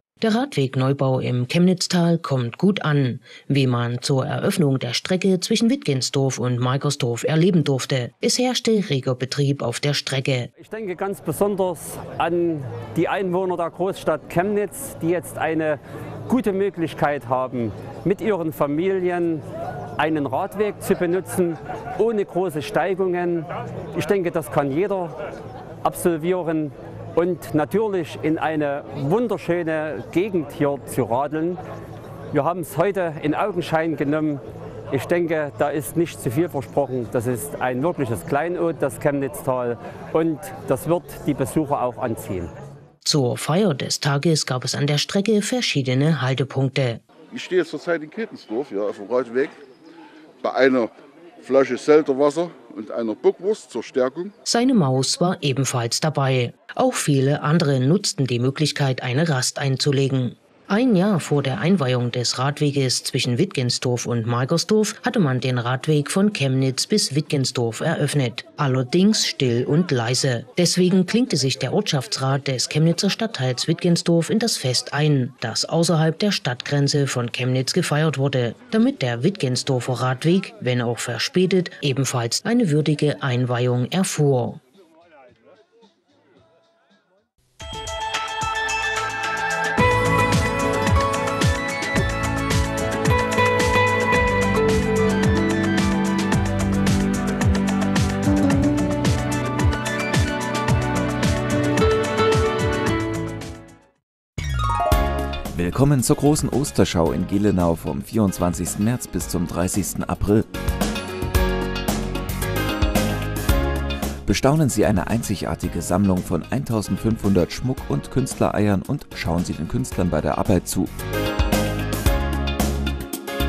Der Radwegneubau im Chemnitztal kommt gut an, wie man zur Eröffnung der Strecke zwischen Wittgensdorf und Markersdorf erleben durfte. Es herrschte reger Betrieb auf der Strecke. Ich denke ganz besonders an die Einwohner der Großstadt Chemnitz, die jetzt eine gute Möglichkeit haben, mit ihren Familien einen Radweg zu benutzen, ohne große Steigungen. Ich denke, das kann jeder absolvieren und natürlich in eine wunderschöne Gegend hier zu radeln. Wir haben es heute in Augenschein genommen. Ich denke, da ist nicht zu viel versprochen. Das ist ein wirkliches Kleinod, das Chemnitztal, und das wird die Besucher auch anziehen. Zur Feier des Tages gab es an der Strecke verschiedene Haltepunkte. Ich stehe zurzeit in Kettensdorf, ja, auf dem Radweg, bei einer Flasche Selterwasser und einer Bockwurst zur Stärkung. Seine Maus war ebenfalls dabei. Auch viele andere nutzten die Möglichkeit, eine Rast einzulegen. Ein Jahr vor der Einweihung des Radweges zwischen Wittgensdorf und Margersdorf hatte man den Radweg von Chemnitz bis Wittgensdorf eröffnet. Allerdings still und leise. Deswegen klinkte sich der Ortschaftsrat des Chemnitzer Stadtteils Wittgensdorf in das Fest ein, das außerhalb der Stadtgrenze von Chemnitz gefeiert wurde, damit der Wittgensdorfer Radweg, wenn auch verspätet, ebenfalls eine würdige Einweihung erfuhr. Willkommen zur großen Osterschau in Gelenau vom 24. März bis zum 30. April. Bestaunen Sie eine einzigartige Sammlung von 1500 Schmuck- und Künstlereiern und schauen Sie den Künstlern bei der Arbeit zu.